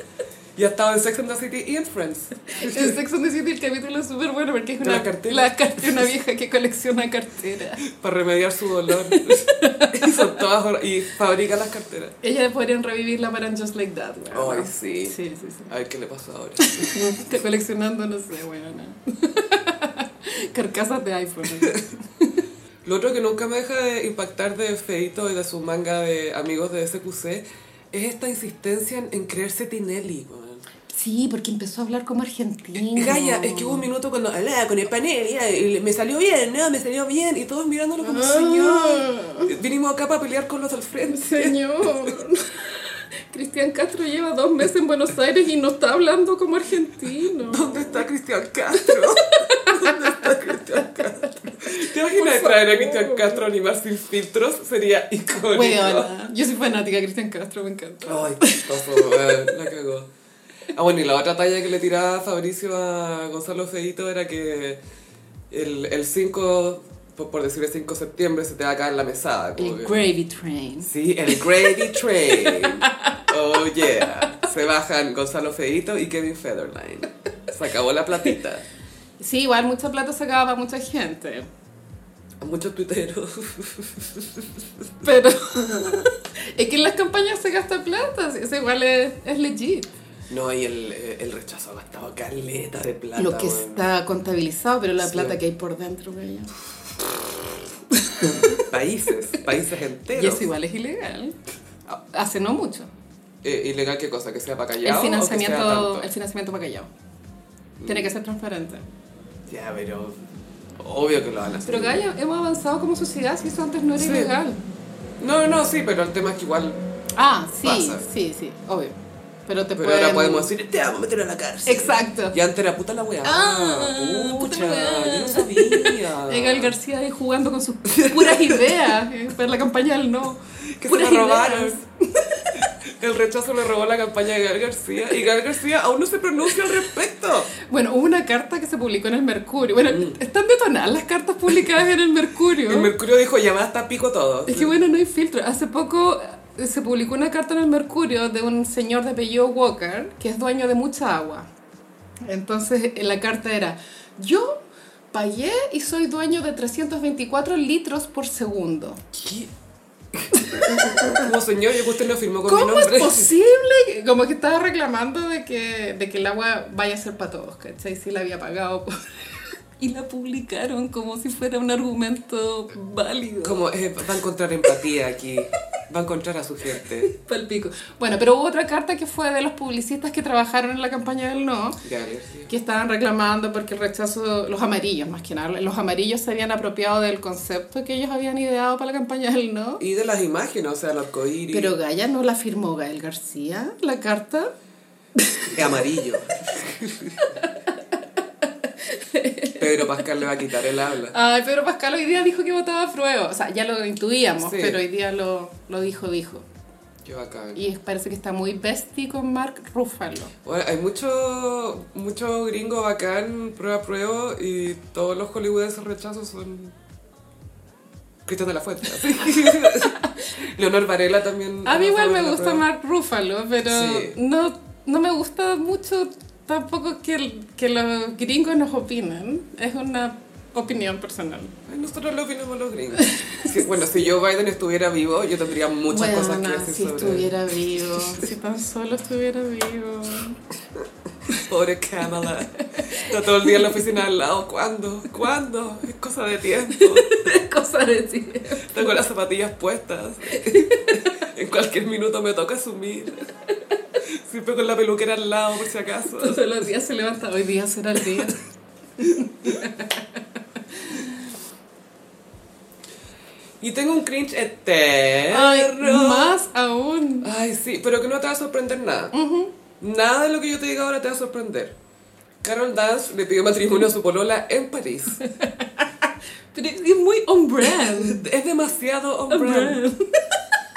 Y ha estado en Sex and the City y en Friends. En Sex and the City el capítulo es súper bueno porque es De una la cartera. la carte- una vieja que colecciona carteras. Para remediar su dolor. y, son todas hor- y fabrica las carteras. Ella podrían revivirla para en Just Like That, weón. Ay, sí. Sí, sí, sí. A ver qué le pasó ahora. Está coleccionando, no sé, weón. Carcasas de iPhone. Lo otro que nunca me deja de impactar de Feito y de su manga de amigos de SQC es esta insistencia en, en creerse Tinelli. weón. Sí, porque empezó a hablar como argentino. Gaya, es que hubo un minuto cuando hablaba con el panel y, y me salió bien, no, me salió bien. Y todos mirándolo Ah. como, señor, vinimos acá para pelear con los del frente. Señor. Cristian Castro lleva dos meses en Buenos Aires y no está hablando como argentino. ¿Dónde está Cristian Castro? ¿Dónde está Cristian Castro? ¿Te imaginas Por traer a favor. Cristian Castro a animar sin filtros? Sería icónico. Weona, yo soy fanática de Cristian Castro, me encanta. Ay, qué chistoso, weón, la cagó. Ah, bueno, y la otra talla que le tiraba Fabricio a Gonzalo Feito era que el, el 5, por, por decir el 5 de septiembre, se te va a caer la mesada. como El que- Gravy Train. Sí, el Grady Train. Oh yeah. Se bajan Gonzalo Feito y Kevin Federline. Se acabó la platita. Sí, igual mucha plata se acaba para mucha gente. A muchos tuiteros. Pero es que en las campañas se gasta plata, sí, eso igual es, es legit. No, y el, eh, el rechazo ha gastado caleta de plata. Lo que weón. está contabilizado, pero la Sí. plata que hay por dentro, güey. Países, países Y enteros. eso igual es ilegal. Hace no mucho. Eh, ¿Ilegal qué cosa? ¿Que sea Mm. para El callado? financiamiento, el financiamiento para Callao. Tiene que ser transparente. Ya, pero. Obvio que lo van a hacer. Pero Gaya, hemos avanzado como sociedad si eso antes no era Sí. ilegal. No, no, sí, pero el tema es que igual. Ah, sí, Pasa. sí, sí, obvio. Pero te Pero pueden- ahora podemos decir, te vamos a meter a la cárcel. Exacto. Y antes era puta la weá. Ah, puta la weá. yo no sabía. Llega el García ahí jugando con sus puras ideas eh, para la campaña del no. Que se puras la robaron. ideas. El rechazo le robó la campaña de Gal García. Y Gal García aún no se pronuncia al respecto. Bueno, hubo una carta que se publicó en el Mercurio. Bueno, están detonadas las cartas publicadas en el Mercurio. Mm. El Mercurio dijo, ya basta, pico todo. Es que bueno, no hay filtro. Hace poco eh, se publicó una carta en el Mercurio de un señor de apellido Walker, que es dueño de mucha agua. Entonces en la carta era, yo pagué y soy dueño de 324 litros por segundo. ¿Qué? Como señor, yo que usted no firmó con mi ¿Cómo es nombre. posible? Como que estaba reclamando de que, de que el agua vaya a ser para todos, ¿cachai? Si la había pagado. por- Y la publicaron como si fuera un argumento válido. Como eh, va a encontrar empatía aquí. Va a encontrar a su gente. Palpico. Bueno, pero hubo otra carta que fue de los publicistas que trabajaron en la campaña del no, Gales. que estaban reclamando porque el rechazo, los amarillos más que nada, los amarillos se habían apropiado del concepto que ellos habían ideado para la campaña del no. Y de las imágenes, o sea, el arcoíris Pero Gaya no la firmó Gael García, la carta. es amarillo. Pedro Pascal le va a quitar el habla. Ay, Pedro Pascal hoy día dijo que votaba a prueba. O sea, ya lo intuíamos, Sí. pero hoy día lo, lo dijo, dijo. Qué bacán. Y parece que está muy bestie con Mark Ruffalo. Bueno, hay mucho, mucho gringo bacán, prueba a prueba, y todos los hollywoodenses rechazos son Cristian de la Fuente. así. Leonor Varela también. A mí igual fue me la gusta prueba. Mark Ruffalo, pero Sí. no, no me gusta mucho tampoco que, el- que los gringos nos opinen. Es una opinión personal. Ay, Nosotros lo opinamos los gringos. Sí, bueno, si Joe Biden estuviera vivo, yo tendría muchas Bueno, cosas que no, decir si sobre estuviera vivo, si tan solo estuviera vivo. Pobre Kamala. Está todo el día en la oficina al lado. ¿Cuándo? ¿Cuándo? Es cosa de tiempo. Cosa de ti. Tengo las zapatillas puestas. En cualquier minuto me toca asumir. Siempre con la peluquera al lado, por si acaso. Todos los días se levanta, hoy día será el día. Y tengo un cringe eterno. Ay, más aún. Ay, sí, pero que no te va a sorprender nada. Nada de lo que yo te diga ahora te va a sorprender. Carol Dance le pidió matrimonio a su polola en París. Pero es muy on brand. Es demasiado on On brand. brand.